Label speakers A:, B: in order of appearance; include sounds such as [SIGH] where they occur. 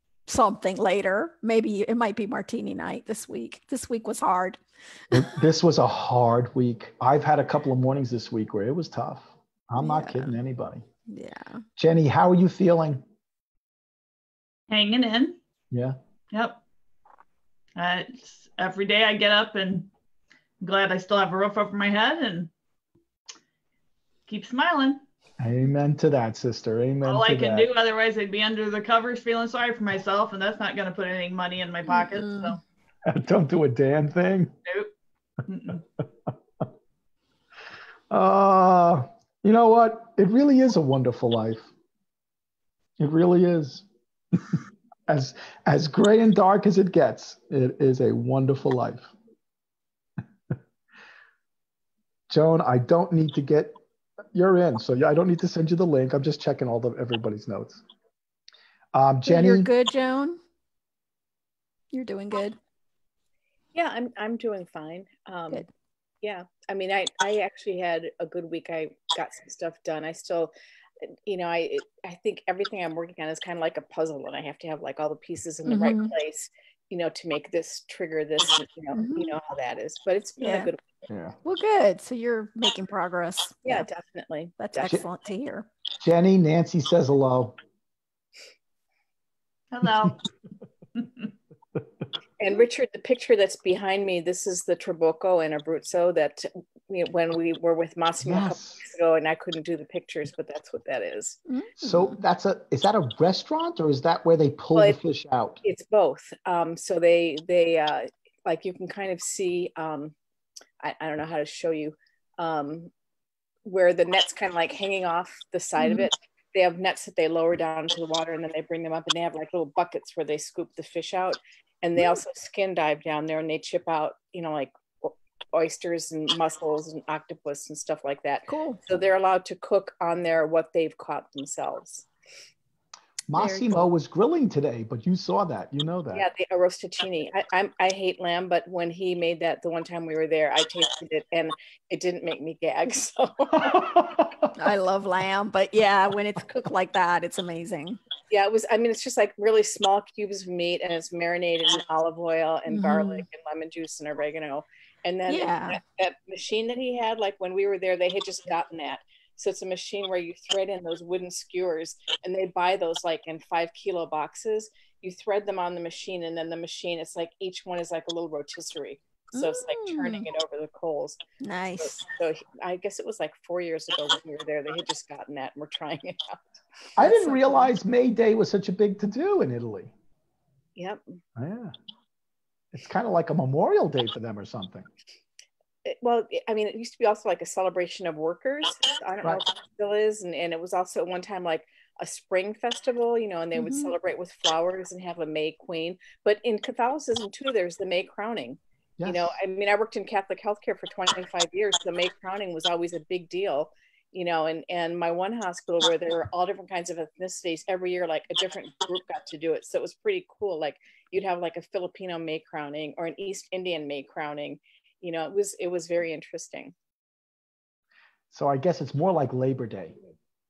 A: something later. Maybe it might be martini night this week. This week was hard.
B: this was a hard week. I've had a couple of mornings this week where it was tough. I'm yeah. not kidding anybody.
A: Yeah.
B: Jenny, how are you feeling?
C: Hanging in.
B: Yeah.
C: Yep. Uh, every day I get up and I'm glad I still have a roof over my head and keep smiling.
B: Amen to that, sister. Amen.
C: All
B: to
C: I can
B: that.
C: do, otherwise I'd be under the covers feeling sorry for myself, and that's not going to put any money in my pocket. So, [LAUGHS]
B: Don't do a damn thing.
C: nope. [LAUGHS]
B: Uh, you know what? It really is a wonderful life. It really is. As as gray and dark as it gets, it is a wonderful life. [LAUGHS] Joan, I don't need to get you're in, so yeah, I don't need to send you the link. I'm just checking all the everybody's notes. Um, Jenny,
A: You're good, Joan. You're doing good.
D: Yeah, I'm I'm doing fine. Um,
A: Good.
D: yeah, I mean, I I actually had a good week. I got some stuff done. I still, you know, I I think everything I'm working on is kind of like a puzzle, and I have to have like all the pieces in the right
A: Mhm.
D: place, you know, to make this trigger this. You know,
A: Mhm.
D: you know how that is. But it's been
A: Yeah.
D: a good.
B: yeah.
A: Well, good. So you're making progress.
D: Yeah, definitely.
A: That's
D: definitely.
A: excellent to hear.
B: Jenny, Nancy says hello.
C: Hello. [LAUGHS]
D: And Richard, the picture that's behind me, this is the Trabucco and Abruzzo that you know, when we were with Massimo a couple
B: Yes.
D: weeks ago, and I couldn't do the pictures, but that's what that is.
B: So that's a is that a restaurant or is that where they pull
D: Well,
B: the
D: it-
B: fish out?
D: it's both um so they they uh like you can kind of see um i, I don't know how to show you um where the net's kind of like hanging off the side of it they have nets that they lower down into the water and then they bring them up and they have like little buckets where they scoop the fish out and they also skin dive down there and they chip out you know like o- oysters and mussels and octopus and stuff like that
A: Cool.
D: so they're allowed to cook on there what they've caught themselves
B: Massimo was grilling today, but you saw that. You know that.
D: Yeah, the arrosticini. I, I'm I hate lamb, but when he made that the one time we were there, I tasted it and it didn't make me gag. [LAUGHS] So [LAUGHS]
A: I love lamb, but yeah, when it's cooked like that, it's amazing.
D: yeah, it was. I mean, it's just like really small cubes of meat, and it's marinated in olive oil and
A: Mhm.
D: garlic and lemon juice and oregano. And then
A: Yeah.
D: that, that machine that he had, like when we were there, they had just gotten that. So it's a machine where you thread in those wooden skewers, and they buy those like in five kilo boxes. You thread them on the machine, and then the machine, it's like each one is like a little rotisserie. So it's like turning mm. it over the coals.
A: Nice.
D: So he- I guess it was like four years ago when we were there. They had just gotten that and we're trying it out.
B: I
A: That's
B: didn't
A: so cool.
B: realize May Day was such a big to do in Italy.
D: Yep.
B: Yeah. It's kind of like a Memorial Day for them or something.
D: Well, I mean, it used to be also like a celebration of workers. I don't know if it still is. And, and it was also at one time like a spring festival, you know, and they would
A: Mhm.
D: celebrate with flowers and have a May queen. But in Catholicism too, there's the May crowning.
B: Yes.
D: You know, I mean, I worked in Catholic healthcare for 25 years. So May crowning was always a big deal, you know, and, and my one hospital where there were all different kinds of ethnicities every year, like a different group got to do it. So it was pretty cool. Like you'd have like a Filipino May crowning or an East Indian May crowning. You know, it was, it was very interesting.
B: so I guess it's more like Labor Day